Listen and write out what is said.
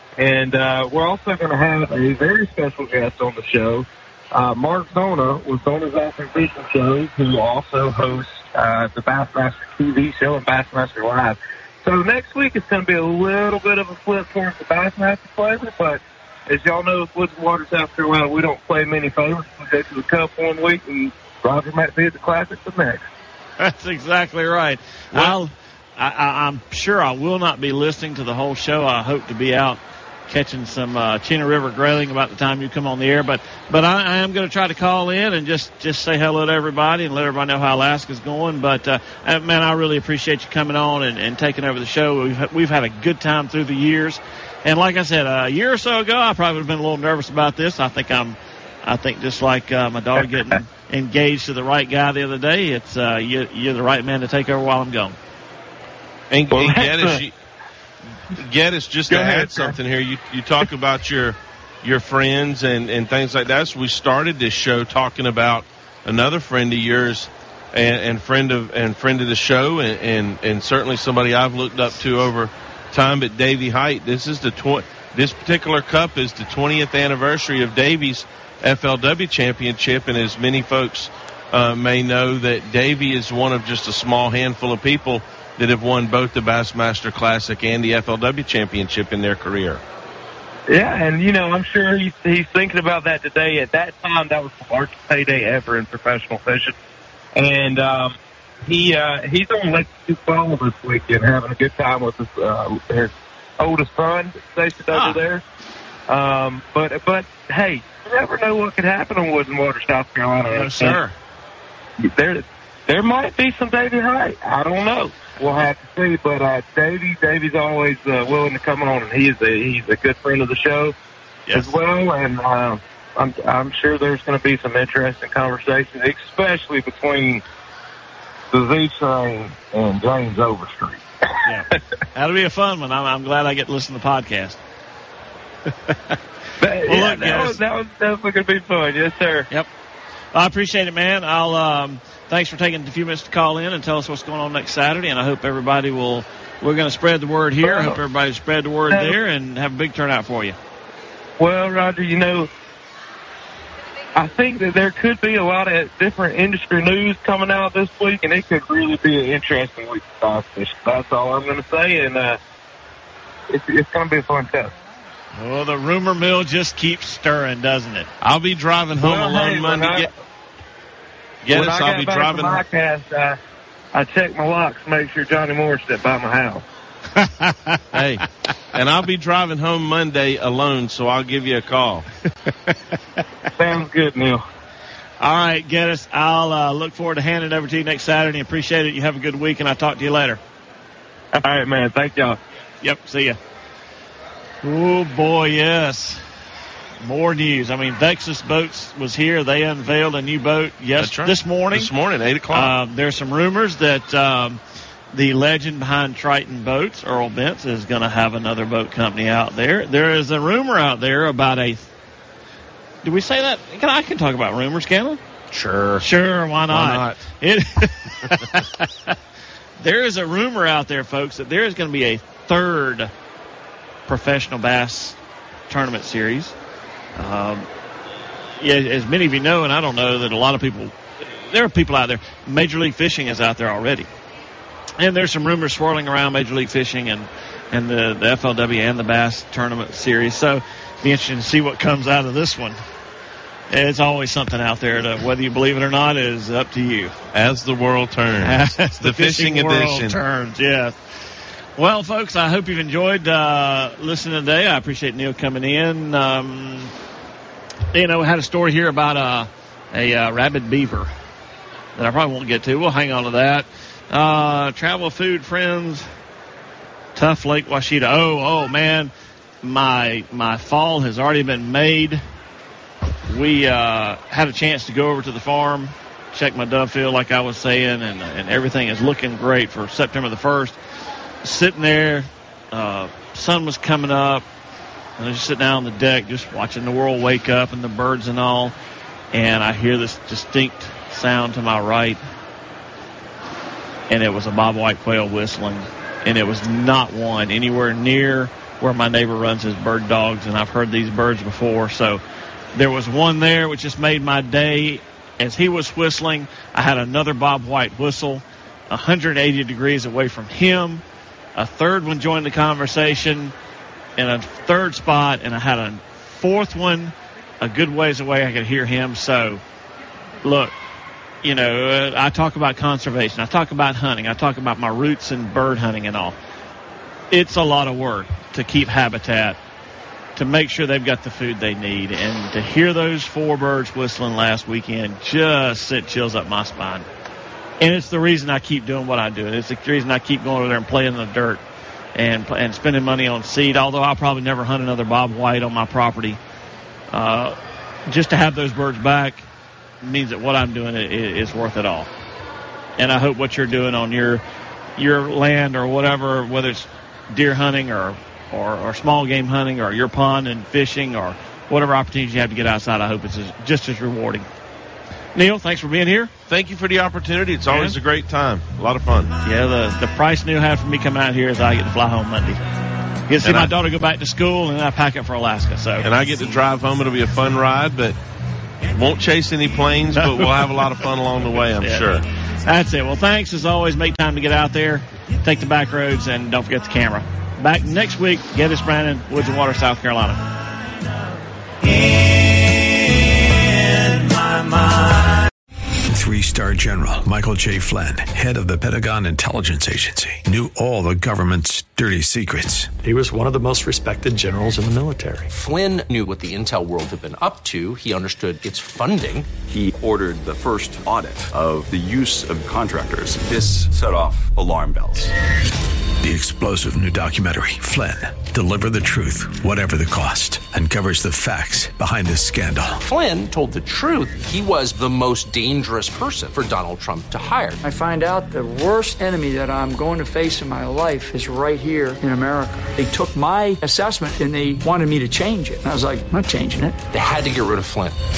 And uh, we're also going to have a very special guest on the show, uh, Mark Zona with Zona's Awesome Fishing Show, who also hosts uh, the Bassmaster TV show and Bassmaster Live. So next week it's going to be a little bit of a flip towards the Bassmaster flavor, but as y'all know, with Woods and Water, South Carolina, we don't play many favorites. We go to the Cup one week, and Roger might be at the Classic the next. That's exactly right. I'll, I, I, I'm sure I will not be listening to the whole show. I hope to be out catching some uh, Chena River grayling about the time you come on the air. But but I, I am going to try to call in and just just say hello to everybody and let everybody know how Alaska's going. But uh, uh, man, I really appreciate you coming on and, and taking over the show. We've we've had a good time through the years. And like I said, uh, a year or so ago, I probably would have been a little nervous about this. I think I'm, I think just like uh, my daughter getting engaged to the right guy the other day, it's uh, you, you're the right man to take over while I'm gone. And, Well, and that's Gaddis, a- just Go to ahead, add sir. something here, you you talk about your your friends and and things like that. So we started this show talking about another friend of yours and, and friend of and friend of the show and, and and certainly somebody I've looked up to over time. But Davy Hite, this is the tw- this particular cup is the 20th anniversary of Davy's FLW championship, and as many folks uh, may know, that Davy is one of just a small handful of people that have won both the Bassmaster Classic and the FLW championship in their career. Yeah, and you know, I'm sure he's he's thinking about that today. At that time, that was the largest payday ever in professional fishing, and um, he uh, he's on Lake Fall this weekend, having a good time with his uh, his oldest son stationed Ah. over there. Um, but but hey, you never know what could happen on Woods and Water, South Carolina. No, sir. There there might be some Davy Hite. I don't know. We'll have to see. But uh, Davy, Davy's always uh, willing to come on, and he is a he's a good friend of the show Yes. as well. And uh, I'm I'm sure there's going to be some interesting conversation, especially between the Z Train and James Overstreet. Yeah. That'll be a fun one. I'm, I'm glad I get to listen to the podcast. Well, yeah, look, that, guys. was, that was definitely going to be fun. Yes, sir. Yep. I appreciate it, man. I'll um, thanks for taking a few minutes to call in and tell us what's going on next Saturday. And I hope everybody will. We're going to spread the word here. I hope everybody spread the word there and have a big turnout for you. Well, Roger, you know, I think that there could be a lot of different industry news coming out this week, and it could really be an interesting week for bass. That's all I'm going to say, and uh, it's, it's going to be a fun test. Well, the rumor mill just keeps stirring, doesn't it? I'll be driving home Well, alone hey, Monday. when I- Get, get when us. I I'll got be back driving. from my cast, uh, I checked my locks make sure Johnny Morris didn't by my house. hey, and I'll be driving home Monday alone, so I'll give you a call. Sounds good, Neil. All right, get us. I'll uh, look forward to handing it over to you next Saturday. Appreciate it. You have a good week, and I'll talk to you later. All right, man. Thank y'all. Yep. See ya. Oh boy, yes. More news. I mean, Vexus Boats was here. They unveiled a new boat yes right. this morning. This morning, eight o'clock. Um, there's some rumors that um, the legend behind Triton Boats, Earl Bentz, is going to have another boat company out there. There is a rumor out there about a. Do we say that? Can I can talk about rumors, can I? sure. Sure, why not? not? It. there is a rumor out there, folks, that there is going to be a third professional bass tournament series. Um, yeah, as many of you know, and I don't know that a lot of people, there are people out there. Major League Fishing is out there already, and there's some rumors swirling around Major League Fishing and and the, the FLW and the Bass Tournament Series. So, be interesting to see what comes out of this one. It's always something out there. To, whether you believe it or not is up to you. As the world turns, As the, fishing, world edition. turns. Yeah. Well, folks, I hope you've enjoyed uh, listening today. I appreciate Neil coming in. Um, you know, we had a story here about a, a uh, rabid beaver that I probably won't get to. We'll hang on to that. Uh, travel food friends, tough Lake Ouachita. Oh, oh man, my my fall has already been made. We uh, had a chance to go over to the farm, check my dove field, like I was saying, and and everything is looking great for September the first. Sitting there, uh, sun was coming up. And I was just sitting out on the deck, just watching the world wake up and the birds and all. And I hear this distinct sound to my right. And it was a bobwhite quail whistling. And it was not one anywhere near where my neighbor runs his bird dogs. And I've heard these birds before. So there was one there, which just made my day. As he was whistling, I had another bobwhite whistle 180 degrees away from him. A third one joined the conversation in a third spot, and I had a fourth one a good ways away. I could hear him. So, look, you know, uh, I talk about conservation. I talk about hunting. I talk about my roots and bird hunting and all. It's a lot of work to keep habitat, to make sure they've got the food they need, and to hear those four birds whistling last weekend just sent chills up my spine. And it's the reason I keep doing what I do. It's the reason I keep going over there and playing in the dirt and and spending money on seed. Although I'll probably never hunt another bob white on my property, uh, just to have those birds back means that what I'm doing is, is worth it all. And I hope what you're doing on your your land or whatever, whether it's deer hunting or or, or small game hunting or your pond and fishing or whatever opportunities you have to get outside, I hope it's just as rewarding. Neil, thanks for being here. Thank you for the opportunity. It's always a great time. A lot of fun. Yeah, the the price Neil had for me coming out here is I get to fly home Monday. Get to see And my I- daughter go back to school, and then I pack up for Alaska. So And I get to drive home. It'll be a fun ride, but won't chase any planes, but we'll have a lot of fun along the way, I'm Yeah. sure. That's it. Well, thanks as always. Make time to get out there, take the back roads, and don't forget the camera. Back next week, Geddes Brandon, Woods and Water, South Carolina. Three star general Michael J. Flynn, head of the Pentagon Intelligence Agency, knew all the government's dirty secrets. He was one of the most respected generals in the military. Flynn knew what the intel world had been up to. He understood its funding. He ordered the first audit of the use of contractors. This set off alarm bells. The explosive new documentary, Flynn, Deliver the Truth, Whatever the Cost, and covers the facts behind this scandal. Flynn told the truth. He was the most dangerous person for Donald Trump to hire. I find out the worst enemy that I'm going to face in my life is right here in America. They took my assessment and they wanted me to change it. And I was like, I'm not changing it. They had to get rid of Flynn.